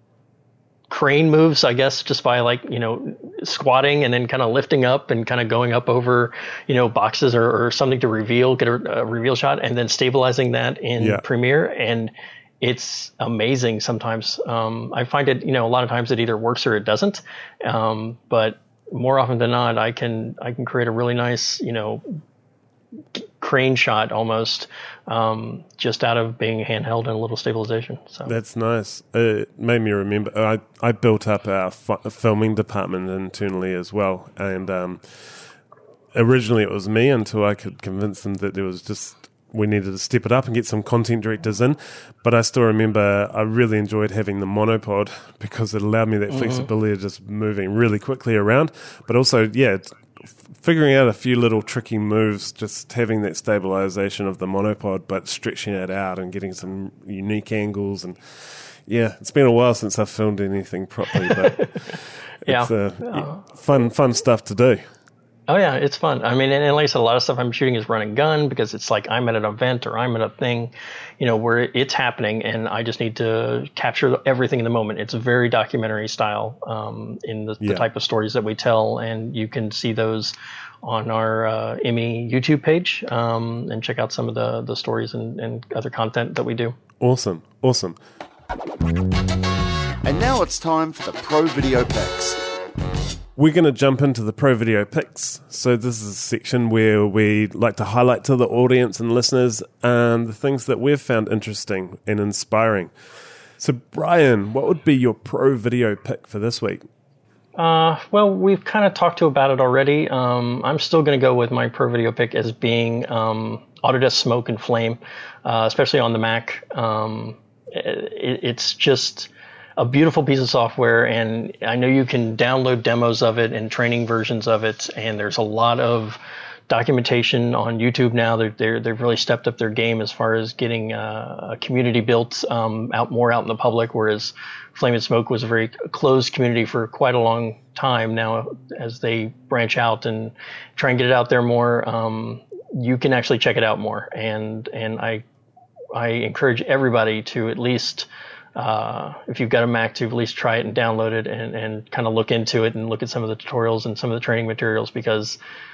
crane moves, I guess, just by like you know squatting and then kind of lifting up and kind of going up over you know boxes or, or something to reveal, get a, a reveal shot, and then stabilizing that in Yeah. Premiere and. It's amazing sometimes. Um, I find it, you know, a lot of times it either works or it doesn't. Um, but more often than not, I can I can create a really nice, you know, crane shot almost um, just out of being handheld and a little stabilization. So That's nice. It made me remember. I I built up our fi- filming department internally as well, and um, originally it was me until I could convince them that there was just we needed to step it up and get some content directors in. But I still remember I really enjoyed having the monopod because it allowed me that flexibility of just moving really quickly around, but also yeah. Figuring out a few little tricky moves, just having that stabilization of the monopod, but stretching it out and getting some unique angles and yeah, it's been a while since I've filmed anything properly, but Yeah. it's uh, yeah, fun, fun stuff to do. Oh yeah, it's fun. I mean, and, and like I said, a lot of stuff I'm shooting is run and gun because it's like I'm at an event or I'm at a thing, you know, where it's happening, and I just need to capture everything in the moment. It's very documentary style um, in the, Yeah. the type of stories that we tell, and you can see those on our uh, IMMI YouTube page um, and check out some of the the stories and, and other content that we do. Awesome, awesome. And now it's time for the Pro Video Picks. We're going to jump into the pro video picks. So this is a section where we like to highlight to the audience and listeners um, the things that we've found interesting and inspiring. So Brian, what would be your pro video pick for this week? Uh, well, we've kind of talked to about it already. Um, I'm still going to go with my pro video pick as being um, Autodesk Smoke and Flame, uh, especially on the Mac. Um, it, it's just a beautiful piece of software, and I know you can download demos of it and training versions of it, and there's a lot of documentation on YouTube now. They're, they're they've really stepped up their game as far as getting uh, a community built um, out more out in the public, whereas Flame and Smoke was a very closed community for quite a long time. Now, as they branch out and try and get it out there more, um, you can actually check it out more. And and I I encourage everybody to at least. Uh, if you've got a Mac, to at least try it and download it and, and kind of look into it and look at some of the tutorials and some of the training materials because